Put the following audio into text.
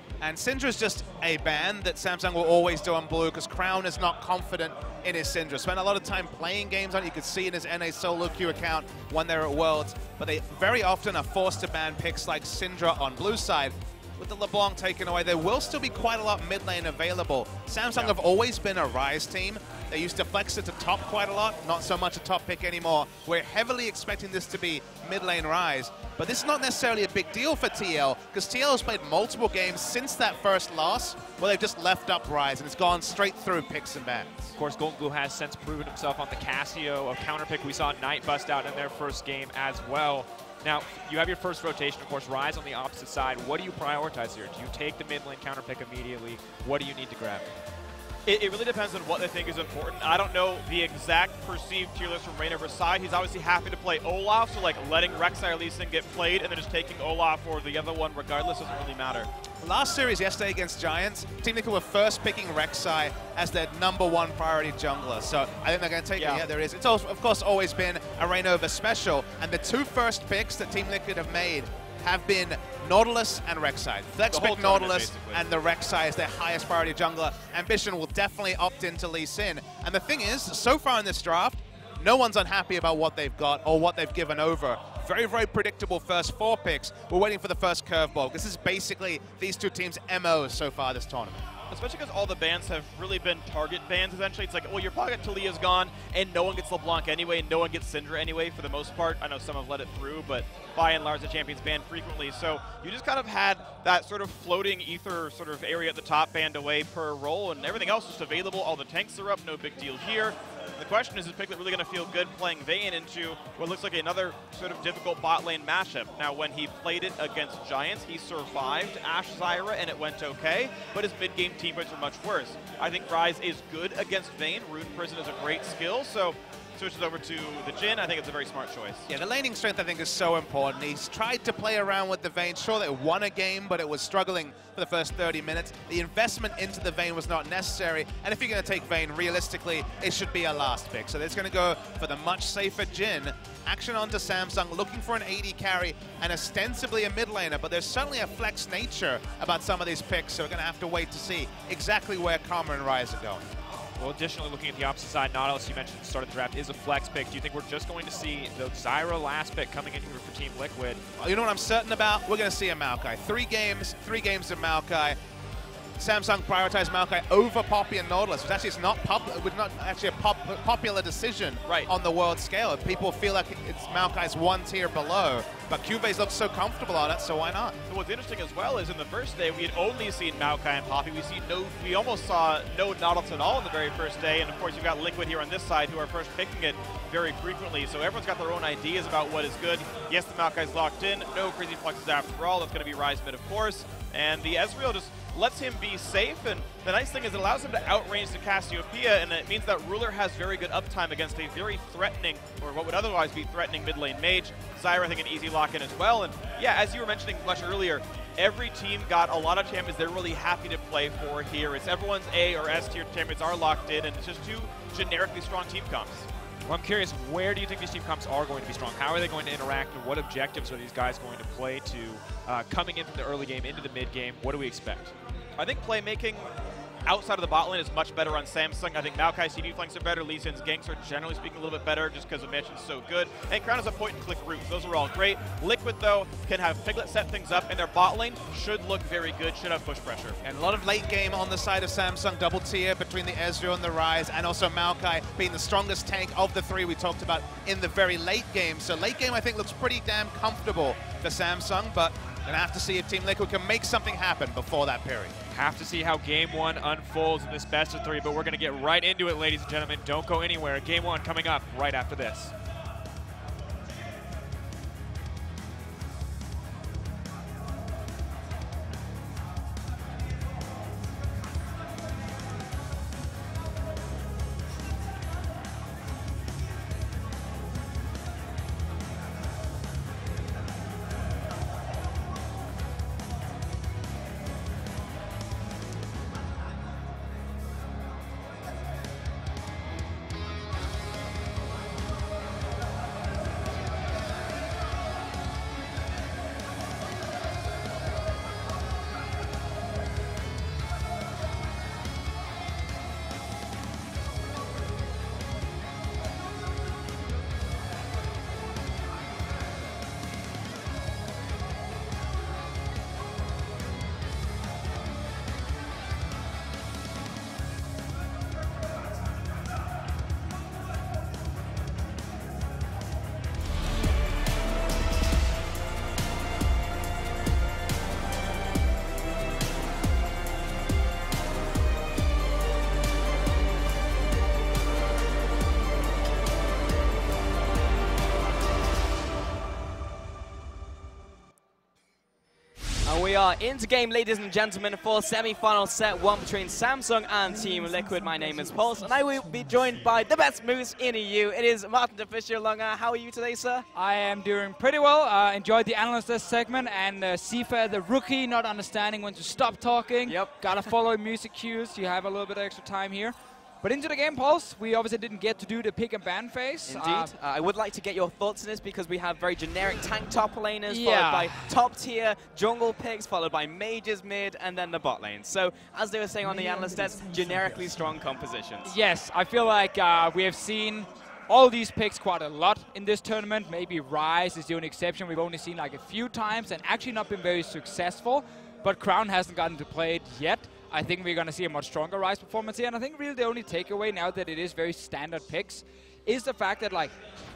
And Syndra is just a ban that Samsung will always do on blue because Crown is not confident in his Syndra. Spent a lot of time playing games on it. You could see in his NA solo queue account when they're at Worlds. But they very often are forced to ban picks like Syndra on blue side. With the LeBlanc taken away, there will still be quite a lot mid lane available. Samsung Yeah. have always been a Ryze team. They used to flex it to top quite a lot, not so much a top pick anymore. We're heavily expecting this to be mid lane Ryze. But this is not necessarily a big deal for TL, because TL has played multiple games since that first loss where they've just left up Ryze, and it's gone straight through picks and bans. Of course, Golden Glue has since proven himself on the Cassio, a counter pick. We saw Knight bust out in their first game as well. Now, you have your first rotation, of course, Ryze on the opposite side. What do you prioritize here? Do you take the mid lane counter pick immediately? What do you need to grab? It, it really depends on what they think is important. I don't know the exact perceived tier list from Reignover's side. He's obviously happy to play Olaf, so like letting Rek'Sai Lee Sin get played and then just taking Olaf or the other one regardless doesn't really matter. Last series yesterday against Giants, Team Liquid were first picking Rek'Sai as their number one priority jungler. So I think they're going to take Yeah. it. Yeah, there is. It's also, of course always been a Reignover special, and the two first picks that Team Liquid have made have been Nautilus and Rek'Sai. Flex pick Nautilus basically. and the Rek'Sai is their highest priority jungler. Ambition will definitely opt into Lee Sin. And the thing is, so far in this draft, no one's unhappy about what they've got or what they've given over. Very, very predictable first four picks. We're waiting for the first curveball. This is basically these two teams' MOs so far this tournament. Especially because all the bans have really been target bans, essentially. It's like, well, your pocket Taliyah's gone, and no one gets LeBlanc anyway, and no one gets Syndra anyway, for the most part. I know some have let it through, but by and large, the champions ban frequently. So you just kind of had that sort of floating ether sort of area at the top banned away per role, and everything else just available. All the tanks are up, no big deal here. The question is, is Piglet really going to feel good playing Vayne into what looks like another sort of difficult bot lane mashup? Now, when he played it against Giants, he survived Ashe Zyra and it went okay, but his mid-game team fights were much worse. I think Ryze is good against Vayne. Rune Prison is a great skill, so switches over to the Jhin. I think it's a very smart choice. Yeah, the laning strength I think is so important. He's tried to play around with the Vayne. Sure, they won a game, but it was struggling for the first 30 minutes. The investment into the Vayne was not necessary. And if you're going to take Vayne, realistically, it should be a last pick. So it's going to go for the much safer Jhin. Action onto Samsung, looking for an AD carry and ostensibly a mid laner, but there's certainly a flex nature about some of these picks, so we're going to have to wait to see exactly where Karma and Ryze are going. Well, additionally, looking at the opposite side, Nautilus, you mentioned start of the draft, is a flex pick. Do you think we're just going to see the Zyra last pick coming in here for Team Liquid? You know what I'm certain about? We're going to see a Maokai. Three games, three games of Maokai. Samsung prioritized Maokai over Poppy and Nautilus, which actually is not pop, was not actually a pop, popular decision Right. on the world scale. People feel like it's Maokai's one tier below, but Cuba's looks so comfortable on it, so why not? So what's interesting as well is in the first day we had only seen Maokai and Poppy. We see no, we almost saw no Nautilus at all in the very first day, and of course you've got Liquid here on this side who are first picking it very frequently. So everyone's got their own ideas about what is good. Yes, the Maokai's locked in. No crazy flexes after all. That's going to be Ryze mid, of course, and the Ezreal just lets him be safe. And the nice thing is it allows him to outrange the Cassiopeia, and it means that Ruler has very good uptime against a very threatening, or what would otherwise be threatening mid lane mage. Zyra, I think, an easy lock in as well. And yeah, as you were mentioning much earlier, every team got a lot of champions they're really happy to play for here. It's everyone's A or S tier champions are locked in, and it's just two generically strong team comps. Well, I'm curious, where do you think these team comps are going to be strong? How are they going to interact, and what objectives are these guys going to play to uh, coming in from the early game into the mid game? What do we expect? I think playmaking outside of the bot lane is much better on Samsung. I think Maokai CD flanks are better. Lee Sin's ganks are generally speaking a little bit better just because the Mansion's so good. And Crown is a point and click route. Those are all great. Liquid, though, can have Piglet set things up, and their bot lane should look very good, should have push pressure. And a lot of late game on the side of Samsung, double tier between the Ezreal and the Ryze, and also Maokai being the strongest tank of the three we talked about in the very late game. So late game, I think, looks pretty damn comfortable for Samsung, but gonna have to see if Team Liquid can make something happen before that period. Have to see how game one unfolds in this best of three, but we're going to get right into it, ladies and gentlemen. Don't go anywhere. Game one coming up right after this. Are into game, ladies and gentlemen, for semi-final set one between Samsung and Team Liquid. My name is Pulse, and I will be joined by the best moose in EU. It is Martin de Fischer-Longer. How are you today, sir? I am doing pretty well. Uh, enjoyed the analyst segment and uh, Sifa, the rookie, not understanding when to stop talking. Yep. Gotta follow music cues. You have a little bit of extra time here. But into the game, Pulse, we obviously didn't get to do the pick and ban phase. Indeed. Uh, Uh, I would like to get your thoughts on this because we have very generic tank top laners, Yeah. followed by top tier jungle picks, followed by mages mid, and then the bot lane. So, as they were saying on the analyst desk, generically strong compositions. yes, I feel like uh, we have seen all these picks quite a lot in this tournament. Maybe Ryze is the only exception. We've only seen like a few times and actually not been very successful. But Crown hasn't gotten to play it yet. I think we're going to see a much stronger Ryze performance here. And I think really the only takeaway now that it is very standard picks is the fact that like